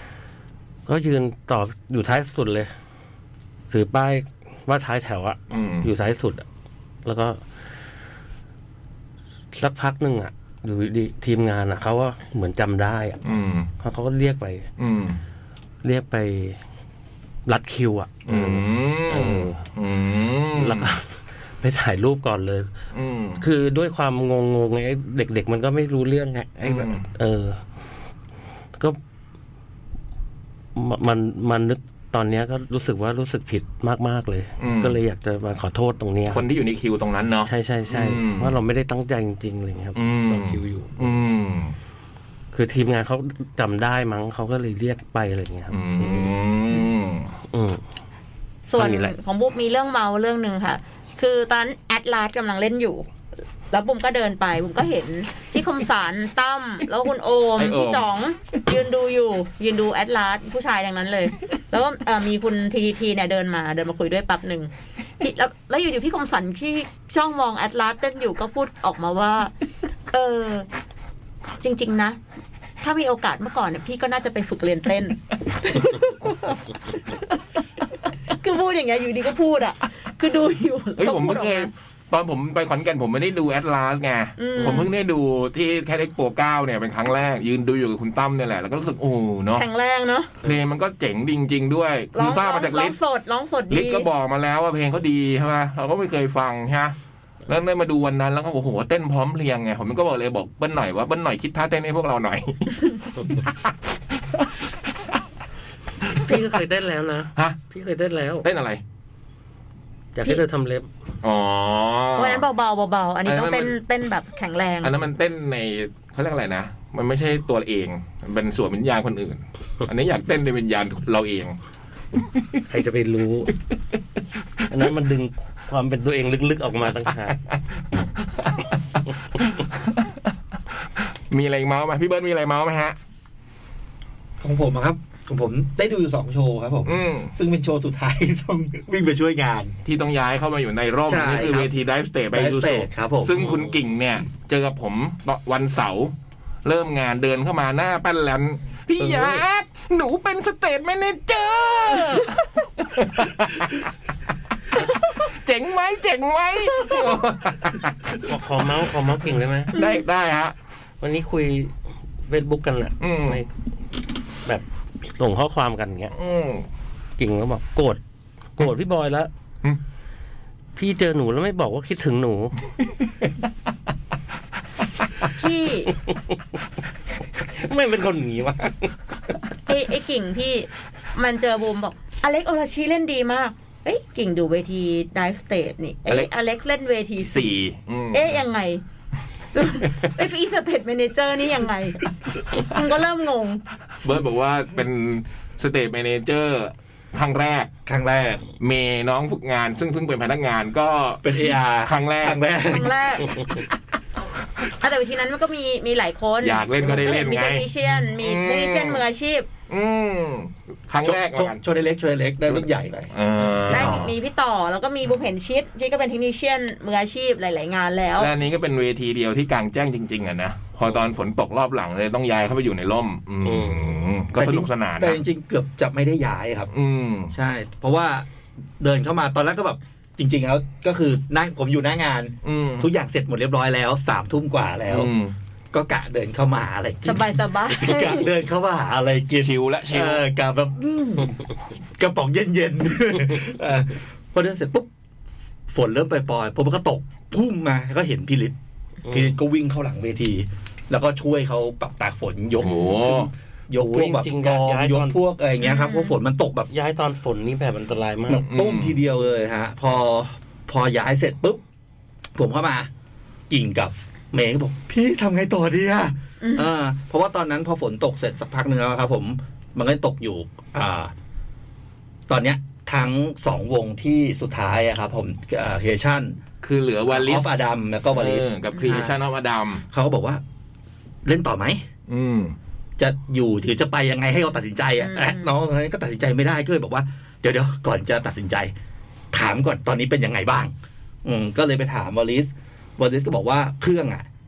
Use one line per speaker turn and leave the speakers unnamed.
ก็ยืนตอบอยู่ท้ายสุดเลย ถือป้ายว่าท้ายแถวอะ
อืม
อยู่ท้ายสุดอะแล้วก็ สักพักหนึ่งอะอยู่ดีทีมงานอะเขาว่าเหมือนจำได้อะ
อืม
เขาเขาก็เรียกไป
อืม
เรียกไปรัดคิวอะ
อืม อืม
แล้วก็ ไปถ่ายรูปก่อนเลย
อืม
คือด้วยความงงงๆไงไอ้เด็ก ๆ มันก็ไม่รู้เรื่องไงไอ้แบบ
อืม
เออ ก็มมันมันนึกตอนเนี้ยก็รู้สึกว่ารู้สึกผิดมาก ๆ เลย
อืม
ก็เลยอยากจะมาขอโทษตรงเนี้ย
คนที่อยู่ในคิวตรงนั้นเนาะ
ใช่ใช่ใช่
อืม
ว่าเราไม่ได้ตั้งใจจริงๆอะไรเลยครับ
อืม
เราคิวอยู่
อืม
คือทีมงานเขาจำได้มั้งเขาก็เลยเรียกไปอะไรอย่างเงี้ยครับ
อืม
อืม
ส่วน
เท่านี้แหละ
ของบุ๊มมีเรื่องเมาเรื่องหนึ่งค่ะ คือตอนแอดลาสกำลังเล่นอยู่ แล้วบุมก็เดินไปบุมก็เห็นพี่คมสารตั้มแล้วคุณโอม
ไอ้โอม
พี่จ๋อง ยืนดูอยู่ ยืนดูแอดลาสผู้ชายดังนั้นเลย แล้วก็เอ่อมีคุณทีทีเนี่ยเดินมาเดินมาคุยด้วยแป๊บหนึ่งพี่แล้วแล้วอยู่ๆพี่คมสันที่ช่องมองแอดลาสเต้นอยู่ก็พูดออกมาว่า เออ จริง ๆ นะ ถ้ามีโอกาสเมื่อก่อนเนี่ยพี่ก็น่าจะไปฝึกเรียนเต้น คือพูดอย่างเงี้ยอยู่ดีก็พูดอ่ะ คือดูอยู่
เอ้ยผม
พู
เพิ่
ด
ง
ออ
เค
ก
ย
มา
ตอนผมไปขอนแก่นผมไม่ได้ดูแอ l ลาสไง
อืม
ผมเพิ่งได้ดูที่แคทเอ็กโปเก้าเนี่ยเป็นครั้งแรก ยืนดูอยู่กับคุณตั้มเนี่ยแหละ แล้วก็รู้สึกโอ้โหเนาะ
แข็งแรงเนาะ
เพลงมันก็เจ๋งจริง ๆ ด้วยคื
ร้อ
อง ทราบมาจาก
ร้
ลิ
อง
ส
สดร้องสดดี
ลิศก็บอกมาแล้วว่าเพลงเขาดีใช่ไหมเราก็ไม่เคยฟังใช่ไหมแล้วได้มาดูวันนั้นแล้วก็โอ้โหเต้นพร้อมเพรียงไงผมก็บอกเลยบอกเบิ้ลหน่อยว่าเบิ้ลหน่อยคิดท่าเต้นให้พวกเราหน่อย
พี่ก็เคยเต้นแล้วนะ
ฮะ
พี่เคยเต้นแล้ว
เต้นอะไร
อยากให้เธอทำเล็บ
อ๋อ
วันนั้นเบาๆเบาๆอันนี้ต้อง
อันนั้
เต้
นมั
น
น
เต้นแบบแข็งแรง
อันนั้นมันเต้นในเขาเรียกอะไรนะมันไม่ใช่ตัวเองมันเป็นส่วนวิญญาณคนอื่น อันนี้อยากเต้นในวิญญาณเราเอง
ใครจะไปรู้ อันนั้นมันดึงความเป็นตัวเองลึกๆออกมาต่างหาก
มีอะไรเมาส์ไหมพี่เบิ้ลมีอะไรเมาส์ไหมฮะ
ของผมอะครับของผมได้ดูอยู่สองโชว์ครับผม
อืม
ซึ่งเป็นโชว์สุดท้าย ต้องวิ่งไปช่วยงาน
ที่ต้องย้ายเข้ามาอยู่ในร่ม
ใช่
นี่คือ
ครับ
เวทีไดฟ์สเต e ไป
Dive
ดูสุ
Stage ครับผม
ซึ่งคุณกิ่งเนี่ย เจอกับผมวันเสาร์เริ่มงานเดินเข้ามาหน้าปั้นแลนพี่ยาร์ดหนูเป็นสเตทแมเนเจอร์เจ๋งไหมเจ๋งไหม
ขอขอเมาส์ขอเมาส์กิ่งได้ไหม
ได้ได้ฮะ
วันนี้คุยเฟซบุ๊กกันแหละ
อืม
ในแบบส่งข้อความกันเงี้ย
อืม
กิ่งก็บอกโกรธโกรธพี่บอยแล้ว
อืม
พี่เจอหนูแล้วไม่บอกว่าคิดถึงหนู
พี่
ไม่เป็นคนอย่างนี้วะ
ไอ้ไอ้กิ่งพี่มันเจอบูมบอก อเล็กโอราชิเล่นดีมาก เอ้ยกิ่งดูเวทีไดฟ์สเตจนี่เอ้ยอเล็กเล่นเวทีสี่
สี่อืม
เอ๊ะยังไง ไอ้ฟีสเตทแมเนเจอร์นี่ยังไงมันก็เริ่มงง
เบิร์ดบอกว่าเป็นสเตทแมเนเจอร์ครั้งแรก
ครั้งแรก
เมย์น้องฝึกงาน ซึ่งเพิ่งเป็นพนักงานก็
เป็น AR
ครั้งแรก
ครั้งแรก
ครั้งแรกอ่ะแต่วิธีนั้นมันก็มีมีหลายคน
อยากเล่นก็ได้เล่นไง
มีเทคนิเชียน มี
อืม
เทคนิเชียนมืออาชีพ
อืมครั้ง
โช
แร
ว์
กเหมื
โช
อนกั
ว์
น
โชว์ได้เล็กโชว์ได้เล็กได้รุ่นใหญ่ไป
เออ
ได้
อ๋อ
มีพี่ต่อแล้วก็มีบุมเห็นชิดชิดก็เป็นเทคนิเชียนมืออาชีพหลาย ๆ งานแล้ว
และอันนี้ก็เป็นเวทีเดียวที่กลางแจ้งจริง ๆอะนะ พอตอนฝนตกรอบหลังเลยต้องย้ายเข้าไปอยู่ในร่ม อืมก็สนุกสนาน
แต่
นะ
จริงๆเกือบจะไม่ได้ย้ายครับ
อืม
ใช่ เพราะว่าเดินเข้ามาตอนแรกก็แบบจริง ๆ แล้วก็คือหนั่งผมอยู่หน้างาน
อืม
ทุกอย่างเสร็จหมดเรียบร้อยแล้วสามทุ่มกว่าแล้ว
อืม
ก็กะเดินเข้ามาหาอะไรกิ
ส
น
บายสบาย
กะเดินเข้ามาหาอะไรกิน
ชิวและชิ
เอ
ว
อกะ แบบอืมกระป๋องเย็นๆ เออพอเดินเสร็จปุ๊บฝนเริ่มปล่อยๆผมก็ตกพุ่มมาก็เห็นพี่ฤทธิ์พี่ฤทธิ์ก็วิ่งเข้าหลังเวที แล้วก็ช่วยเขาปรับตากฝนย
โอ้
ก
โห
ยกพวกแบบ
จริง
ก
ๆ
อง
ย้าย
ย
ต
ก
อน
พวกอะไรอย่างเงี้ยครับเพราะฝนมันตกแบบ
ย้ายตอนฝนนี่แบบอันตรายมา
ห
ก
นักตุ้ม
อืม
ทีเดียวเลยฮะ พอพอย้ายเสร็จปุ๊บผมเข้ามากิ่งกับเมย์ก็บอกพี่ทำไงต่อดีอะเออเพราะว่าตอนนั้นพอฝนตกเสร็จสักพักหนึ่งแล้วครับ ผมมันก็ตกอยู่ อ่า ตอนเนี้ยทั้งสองวงที่สุดท้ายอะครับ ผมเคชั่น
คือเหลือวา
ลิ
ลิ
ฟ
ส
อดัมแล้วก็วาลิส
เออกับครีเอชั่นออฟอดัม
เขาก็บอกว่า เล่นต่อไหม
อืม
จะอยู่หรือจะไปยังไงให้เราตัดสินใจอ่ะและน้องคนนั้นก็ตัดสินใจไม่ได้ก็เลยบอกว่าเดี๋ยวเดี๋ยวก่อนจะตัดสินใจ ถามก่อนตอนนี้เป็นยังไงบ้าง อืมก็เลยไปถามวอลิสวอลิสก็บอกว่าเครื่องอ่ะ